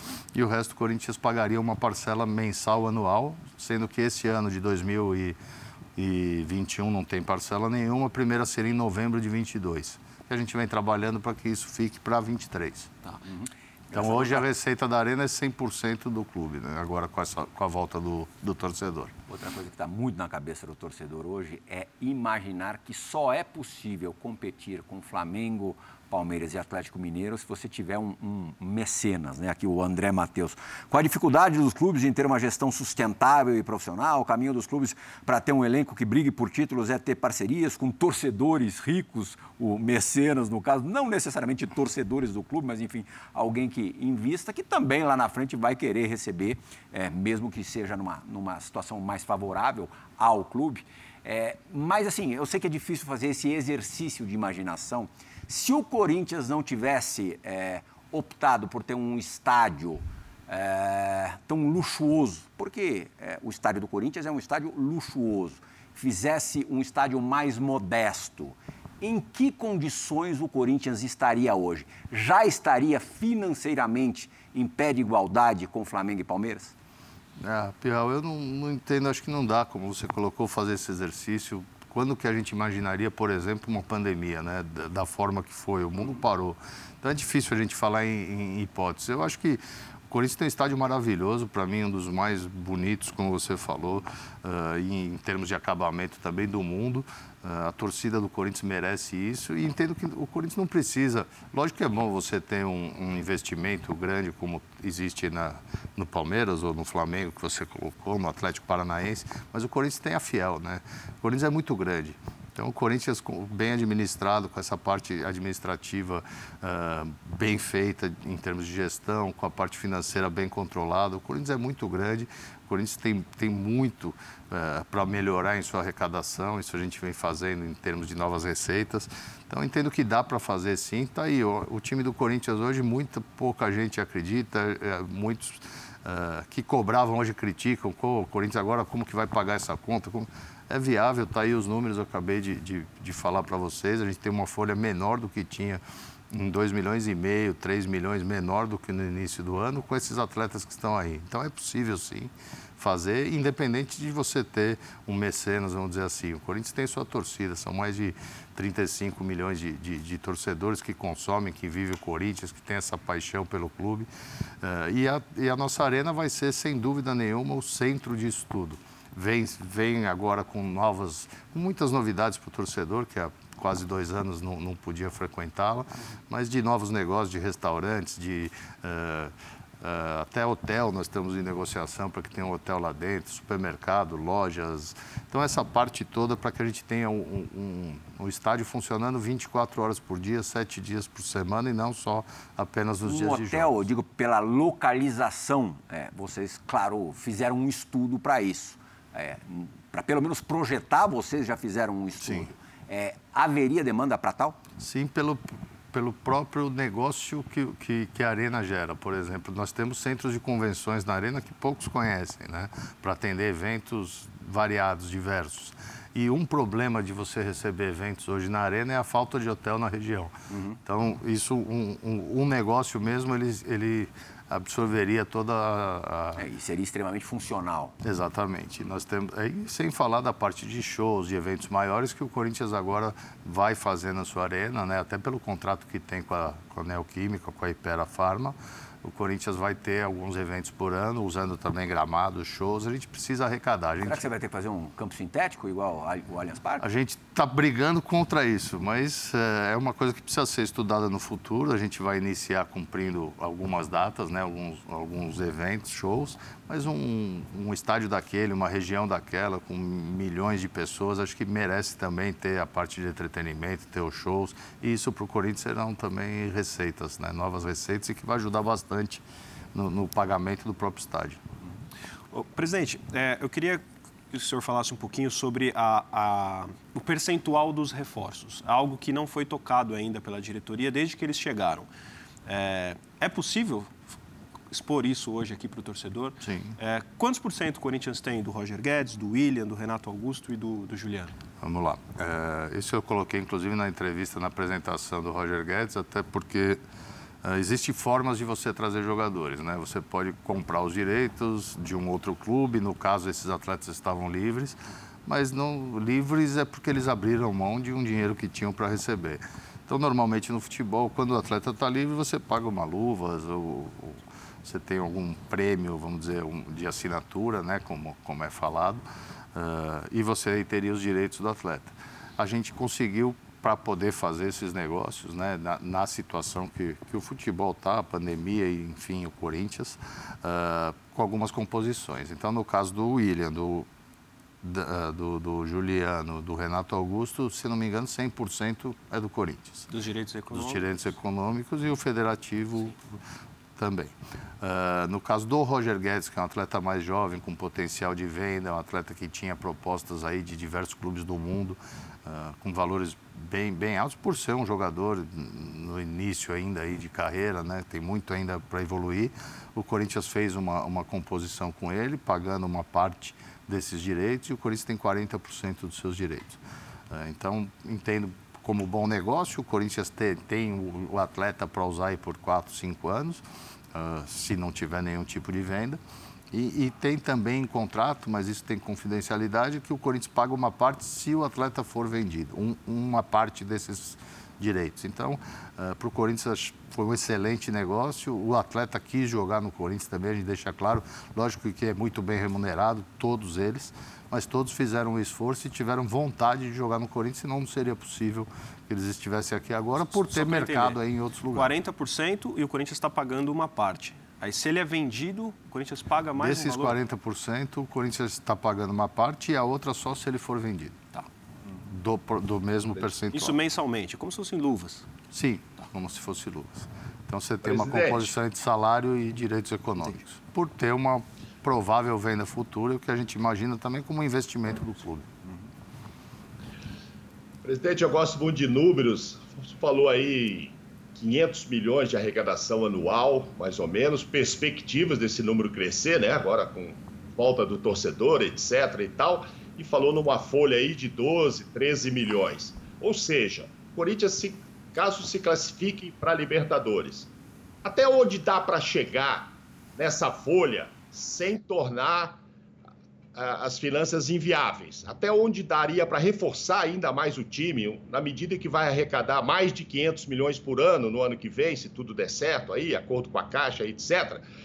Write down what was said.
e o resto o Corinthians pagaria uma parcela mensal anual, sendo que esse ano de 2021 não tem parcela nenhuma, a primeira seria em novembro de 22. E a gente vem trabalhando para que isso fique para 23. Tá. Uhum. Então, hoje a receita da Arena é 100% do clube, né? agora com, essa, com a volta do, do torcedor. Outra coisa que está muito na cabeça do torcedor hoje é imaginar que só é possível competir com Flamengo, Palmeiras e Atlético Mineiro se você tiver um, um mecenas, né? Aqui o André Matheus. Qual a dificuldade dos clubes em ter uma gestão sustentável e profissional? O caminho dos clubes para ter um elenco que brigue por títulos é ter parcerias com torcedores ricos, o mecenas, no caso, não necessariamente torcedores do clube, mas enfim, alguém que invista, que também lá na frente vai querer receber, é, mesmo que seja numa, numa situação mais favorável ao clube. É, mas assim, eu sei que é difícil fazer esse exercício de imaginação se o Corinthians não tivesse é, optado por ter um estádio é, tão luxuoso, porque é, o estádio do Corinthians é um estádio luxuoso, fizesse um estádio mais modesto, em que condições o Corinthians estaria hoje? Já estaria financeiramente em pé de igualdade com Flamengo e Palmeiras? É, eu não, não entendo, acho que não dá, como você colocou, fazer esse exercício quando que a gente imaginaria, por exemplo, uma pandemia, né? Da, da forma que foi, o mundo parou. Então é difícil a gente falar em, em hipóteses. Eu acho que o Corinthians tem um estádio maravilhoso, para mim um dos mais bonitos, como você falou, uh, em termos de acabamento também do mundo. A torcida do Corinthians merece isso e entendo que o Corinthians não precisa. Lógico que é bom você ter um, um investimento grande como existe na, no Palmeiras ou no Flamengo, que você colocou, no Atlético Paranaense, mas o Corinthians tem a Fiel, né? O Corinthians é muito grande. Então, o Corinthians, bem administrado, com essa parte administrativa uh, bem feita em termos de gestão, com a parte financeira bem controlada, o Corinthians é muito grande. O Corinthians tem, tem muito uh, para melhorar em sua arrecadação, isso a gente vem fazendo em termos de novas receitas. Então, entendo que dá para fazer sim. Está aí, o, o, time do Corinthians hoje, muita pouca gente acredita, uh, muitos que cobravam hoje criticam, o Corinthians agora como que vai pagar essa conta? Como é viável, está aí os números, eu acabei de, de, de falar para vocês. A gente tem uma folha menor do que tinha em 2 milhões e meio, 3 milhões menor do que no início do ano com esses atletas que estão aí. Então é possível sim fazer, independente de você ter um mecenas, vamos dizer assim. O Corinthians tem sua torcida, são mais de 35 milhões de, de, de torcedores que consomem, que vivem o Corinthians, que tem essa paixão pelo clube. Uh, e, a, e a nossa arena vai ser, sem dúvida nenhuma, o centro disso tudo vem, vem agora com novas, muitas novidades para o torcedor, que há quase dois anos não, não podia frequentá-la, mas de novos negócios, de restaurantes, de uh, uh, até hotel, nós estamos em negociação para que tenha um hotel lá dentro, supermercado, lojas. Então, essa parte toda para que a gente tenha um, um, um, estádio funcionando 24 horas por dia, 7 dias por semana e não só apenas nos um dias hotel, de jogos. eu digo, pela localização, é, vocês, claro, fizeram um estudo para isso é, para pelo menos projetar, vocês já fizeram um estudo. É, haveria demanda para tal? Sim, pelo, pelo próprio negócio que, que, que, a Arena gera. Por exemplo, nós temos centros de convenções na Arena que poucos conhecem, né? para atender eventos variados, diversos. E um problema de você receber eventos hoje na Arena é a falta de hotel na região. Uhum. Então, isso, um, um, um, negócio mesmo, ele, ele absorveria toda a... É, e seria extremamente funcional. Exatamente. Nós temos, sem falar da parte de shows, de eventos maiores, que o Corinthians agora vai fazer na sua arena, né? até pelo contrato que tem com a, com a Neoquímica, com a Ipera Pharma, o Corinthians vai ter alguns eventos por ano, usando também gramados, shows. A gente precisa arrecadar. A gente... Será que você vai ter que fazer um campo sintético igual o Allianz Parque? A gente está brigando contra isso, mas é, é uma coisa que precisa ser estudada no futuro. A gente vai iniciar cumprindo algumas datas, né, alguns, alguns eventos, shows, mas um, um estádio daquele, uma região daquela, com milhões de pessoas, acho que merece também ter a parte de entretenimento, ter os shows. E isso para o Corinthians serão também receitas, né, novas receitas, e que vai ajudar bastante no, no pagamento do próprio estádio. Presidente, é, eu queria que o senhor falasse um pouquinho sobre a, a, o percentual dos reforços, algo que não foi tocado ainda pela diretoria desde que eles chegaram. É, é possível expor isso hoje aqui para o torcedor? Sim. É, quantos por cento o Corinthians tem do Roger Guedes, do William, do Renato Augusto e do, do Juliano? Vamos lá. É, isso eu coloquei, inclusive, na entrevista, na apresentação do Roger Guedes, até porque Uh, Existem formas de você trazer jogadores, né? Você pode comprar os direitos de um outro clube, no caso esses atletas estavam livres, mas não livres é porque eles abriram mão de um dinheiro que tinham para receber. Então, normalmente no futebol, quando o atleta está livre, você paga uma luvas ou, ou, você tem algum prêmio, vamos dizer, um, de assinatura, né? Como, como é falado, uh, e você teria os direitos do atleta. A gente conseguiu para poder fazer esses negócios, né, na, na situação que, que, o futebol está, a pandemia e, enfim, o Corinthians, uh, com algumas composições. Então, no caso do William, do, da, do, do, Juliano, do Renato Augusto, se não me engano, 100% é do Corinthians. Dos direitos econômicos? Dos direitos econômicos e o federativo. Também. Uh, no caso do Roger Guedes, que é um atleta mais jovem, com potencial de venda, um atleta que tinha propostas aí de diversos clubes do mundo, uh, com valores bem, bem altos por ser um jogador no início ainda aí de carreira, né? Tem muito ainda para evoluir. O Corinthians fez uma, uma composição com ele, pagando uma parte desses direitos e o Corinthians tem 40% dos seus direitos. Uh, então, entendo como bom negócio, o Corinthians tem, tem o, atleta para usar aí por 4, 5 anos, uh, se não tiver nenhum tipo de venda. E, e, tem também em contrato, mas isso tem confidencialidade, que o Corinthians paga uma parte se o atleta for vendido, um, uma parte desses direitos. Então, uh, para o Corinthians foi um excelente negócio. O atleta quis jogar no Corinthians também, a gente deixa claro. Lógico que é muito bem remunerado, todos eles, mas todos fizeram um esforço e tiveram vontade de jogar no Corinthians, senão não seria possível que eles estivessem aqui agora por ter mercado aí em outros lugares. 40% e o Corinthians está pagando uma parte. Aí, se ele é vendido, o Corinthians paga mais Desses um valor? 40%, o Corinthians está pagando uma parte e a outra só se ele for vendido. Tá. Do, do mesmo percentual. Isso mensalmente, como se fossem luvas? Sim, tá. como se fosse luvas. Então, você tem Presidente. uma composição entre salário e direitos econômicos. Por ter uma provável venda futura, o que a gente imagina também como investimento do clube. Presidente, eu gosto muito de números. Você falou aí 500 milhões de arrecadação anual, mais ou menos, perspectivas desse número crescer, né? Agora com volta do torcedor, etc e tal, e falou numa folha aí de 12, 13 milhões. Ou seja, o Corinthians, se, caso se classifique para Libertadores, até onde dá para chegar nessa folha sem tornar as finanças inviáveis. Até onde daria para reforçar ainda mais o time, na medida que vai arrecadar mais de 500 milhões por ano no ano que vem, se tudo der certo aí, acordo com a Caixa, etc.